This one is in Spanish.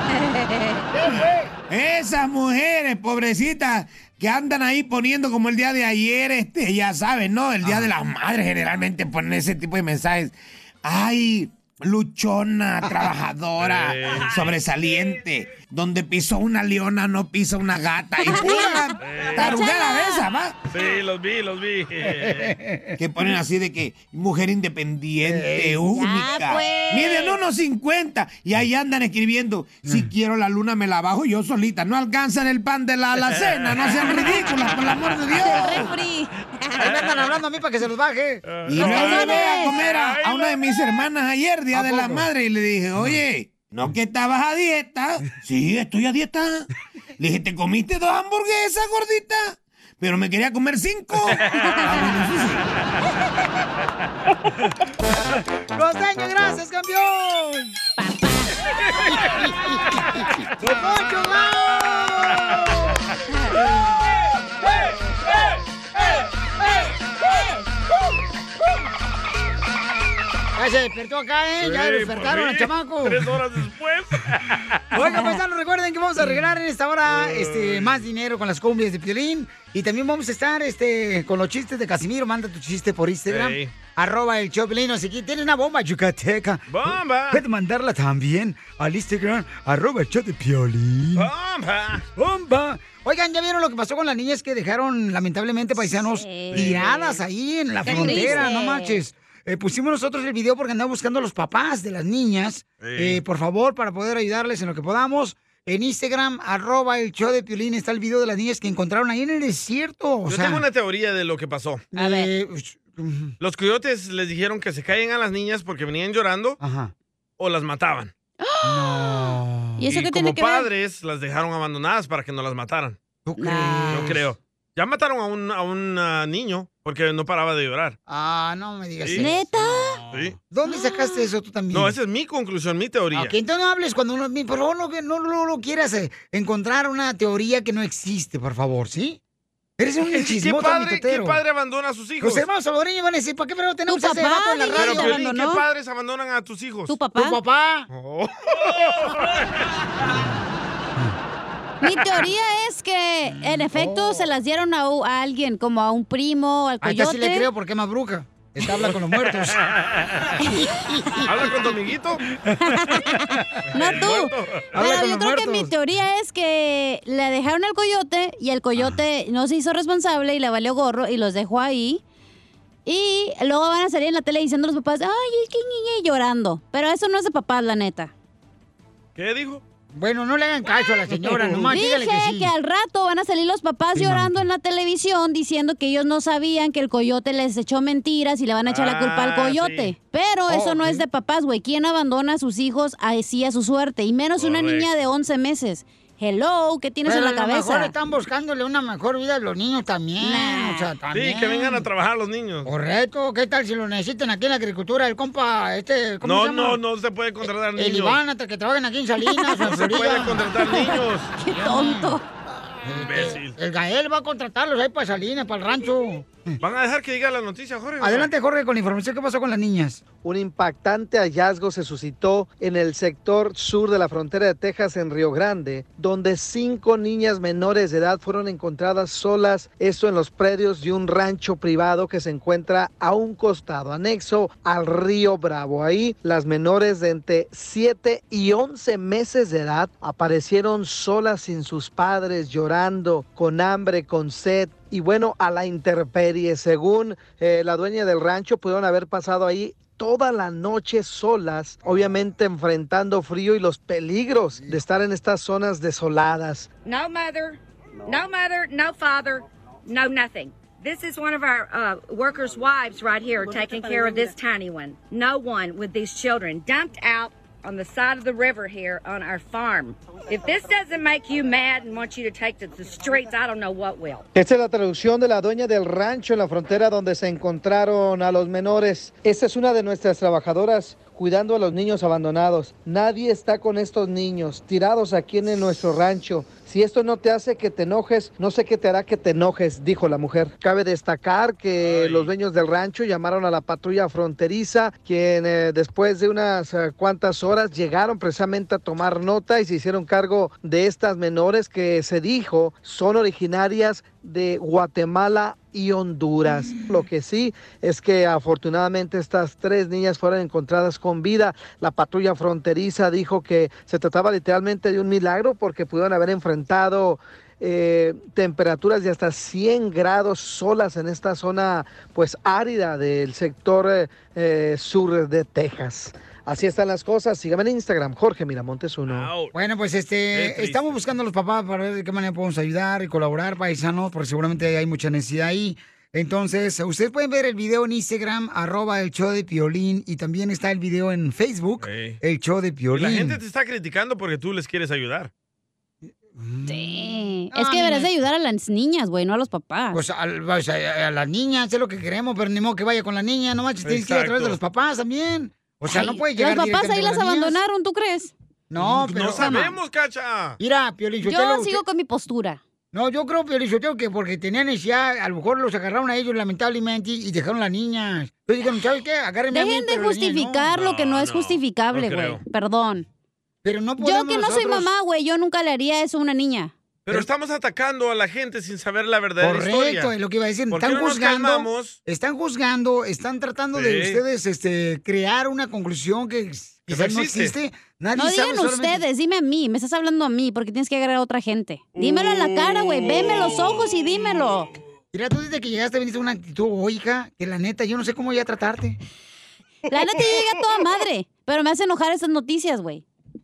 Esas mujeres, pobrecitas, que andan ahí poniendo como el día de ayer, este, ya saben, ¿no? El día de las madres generalmente ponen ese tipo de mensajes. Ay, luchona, trabajadora, sobresaliente. Donde pisó una leona, no pisa una gata. Y pura tarugada de esa, va. Sí, los vi, los vi. Que ponen así de que mujer independiente, única. pues. Miden unos 50 y ahí andan escribiendo, si quiero la luna me la bajo yo solita. No alcanzan el pan de la alacena, no sean ridículas, por el amor de Dios. Ahí me andan hablando a mí para que se los baje. Y luego llevé a comer a, a una de mis hermanas ayer, Día ¿A de la poco? Madre, y le dije, oye, ¿no que estabas a dieta? Sí, estoy a dieta. Le dije, ¿te comiste dos hamburguesas, gordita? Pero me quería comer cinco. Ah, ¡Costeño, gracias, campeón! ¡Poncho, vamos! Ya se despertó acá, ¿eh? Ya Sí, despertaron por al fin. chamaco. Tres horas después. Oigan, paisanos, recuerden que vamos a regalar en esta hora este, más dinero con las cumbias de Piolín. Y también vamos a estar este, con los chistes de Casimiro. Manda tu chiste por Instagram. Ey. Arroba el Choplin. Así que tiene una bomba yucateca. ¡Bomba! Puedes mandarla también al Instagram. Arroba el show de Piolín. ¡Bomba! ¡Bomba! Oigan, ¿ya vieron lo que pasó con las niñas que dejaron, lamentablemente, paisanos tiradas ahí en la Qué frontera? triste. No marches. Eh, pusimos nosotros el video porque andamos buscando a los papás de las niñas. Sí. Eh, por favor, para poder ayudarles en lo que podamos. En Instagram, arroba el show de Piolín, está el video de las niñas que encontraron ahí en el desierto. O Yo sea, tengo eh, una teoría de lo que pasó. A ver. Los coyotes les dijeron que se callen a las niñas porque venían llorando o las mataban. ¿Y eso qué como tiene que ver? padres las dejaron abandonadas para que no las mataran. ¿Tú crees? Yo creo. Ya mataron a un, a un ah, niño porque no paraba de llorar. Ah, no me digas Sí. eso. Sí. ¿Dónde sacaste eso tú también? No, esa es mi conclusión, mi teoría. Ok, entonces no hables cuando uno... Por favor, no, no, no lo quieras eh, encontrar una teoría que no existe, por favor, ¿sí? Eres un ¿Qué- qué chismoso padre- qué padre abandona a sus hijos? Los hermanos salvadoreños van a decir, ¿para qué pero tenemos a ese vato en la radio? Pero, Piolín, ¿qué padres abandonan a tus hijos? ¿Tu papá? ¿Tu papá? Oh. Mi teoría es que, en efecto, Oh. se las dieron a, u- a alguien, como a un primo, al A coyote. esta Ah, sí le creo porque es más bruja. Está habla con los muertos. ¿Habla con tu amiguito? No tú. Habla Pero con los yo creo que mi muertos. teoría es que le dejaron al coyote y el Ah. coyote no se hizo responsable y le valió gorro y los dejó ahí. Y luego van a salir en la tele diciendo a los papás, ay, es que niña", y llorando. Pero eso no es de papás, la neta. ¿Qué dijo? Bueno, no le hagan caso a la señora, nomás Dije dígale que sí. al rato van a salir los papás llorando en la televisión diciendo que ellos no sabían que el coyote les echó mentiras y le van a echar la culpa al Ah, coyote. sí. Pero Oh, eso no ok. es de papás, güey. ¿Quién abandona a sus hijos así a su suerte? Y menos una Correcto. niña de 11 meses. Hello, ¿qué tienes Pero en la a lo cabeza? mejor están buscándole una mejor vida a los niños también. O sea, también. Sí, que vengan a trabajar los niños. Correcto, ¿qué tal si lo necesitan aquí en la agricultura? El compa, este, ¿cómo No, se llama? no, no se puede contratar niños. El Iván, hasta que trabajen aquí en Salinas o en No se puede Florida. contratar niños. Qué tonto. Imbécil. El Gael va a contratarlos ahí para Salinas, para el rancho. Van a dejar que diga la noticia, Jorge. Adelante, Jorge, con la información que pasó con las niñas. Un impactante hallazgo se suscitó en el sector sur de la frontera de Texas en Río Grande, donde cinco niñas menores de edad fueron encontradas solas, esto en los predios de un rancho privado que se encuentra a un costado anexo al río Bravo. Ahí las menores de entre 7 y 11 meses de edad aparecieron solas sin sus padres, llorando, con hambre, con sed, y bueno, a la intemperie. Según eh, la dueña del rancho, pudieron haber pasado ahí toda la noche solas, obviamente enfrentando frío y los peligros de estar en estas zonas desoladas. No mother, no mother, no father, no nothing. This is one of our uh, workers' wives right here taking care of this tiny one. No one with these children dumped out on the side of the river here on our farm. If this doesn't make you mad and want you to take to the streets, I don't know what will. Esta es la traducción de la dueña del rancho en la frontera donde se encontraron a los menores. Esta es una de nuestras trabajadoras cuidando a los niños abandonados. Nadie está con estos niños tirados aquí en nuestro rancho. Si esto no te hace que te enojes, no sé qué te hará que te enojes, dijo la mujer. Cabe destacar que los dueños del rancho llamaron a la patrulla fronteriza, quien eh, después de unas eh, cuantas horas llegaron precisamente a tomar nota y se hicieron cargo de estas menores que se dijo son originarias de Guatemala y Honduras. Lo que sí es que afortunadamente estas tres niñas fueron encontradas con vida. La patrulla fronteriza dijo que se trataba literalmente de un milagro porque pudieron haber enfrentado eh, temperaturas de hasta 100 grados solas en esta zona pues árida del sector eh, eh, sur de Texas. Así están las cosas. Síganme en Instagram, Jorge Miramontes uno. Bueno, pues este, estamos buscando a los papás para ver de qué manera podemos ayudar y colaborar, paisanos, porque seguramente hay mucha necesidad ahí. Entonces, ustedes pueden ver el video en Instagram, arroba el show de Piolín, y también está el video en Facebook, Ey. el show de Y Piolín. la gente te está criticando porque tú les quieres ayudar. Sí. Mm. es que Ah, deberás de ayudar a las niñas, güey, no a los papás. Pues al- o sea, a, las niñas, es lo que queremos, pero ni modo que vaya con la niña, no manches, tienes que ir a través Exacto. de los papás también. O sea, Ay, no puede llegar Los papás ahí directamente las con niñas. abandonaron, ¿tú crees? No, pero... Cacha. Mira, Piolín, Yo Sotelo, sigo que- con mi postura. No, yo creo, Piolín Sotelo, que porque tenían necesidad, a lo mejor los agarraron a ellos lamentablemente y dejaron a las niñas. Entonces dijeron, ¿sabes qué? Agárrenme a mí, Dejen de pero las niñas no". justificar lo que no es justificable, no güey. creo. Perdón. Pero no Yo podemos que no soy nosotros- mamá, güey, yo nunca le haría eso a una niña. Pero estamos atacando a la gente sin saber la verdadera historia. Correcto, es lo que iba a decir. ¿Por qué Están no nos juzgando, calmamos? están juzgando, están tratando de Sí. ustedes este, crear una conclusión que quizás no existe. Nadie no sabe digan solamente- ustedes, dime a mí, me estás hablando a mí, porque tienes que agregar a otra gente. Dímelo en la cara, güey, veme los Oh. ojos y dímelo. Mira, tú desde que llegaste viniste con una actitud oiga, que la neta, yo no sé cómo voy a tratarte. La neta yo llegué a toda madre, pero me hace enojar estas noticias, güey.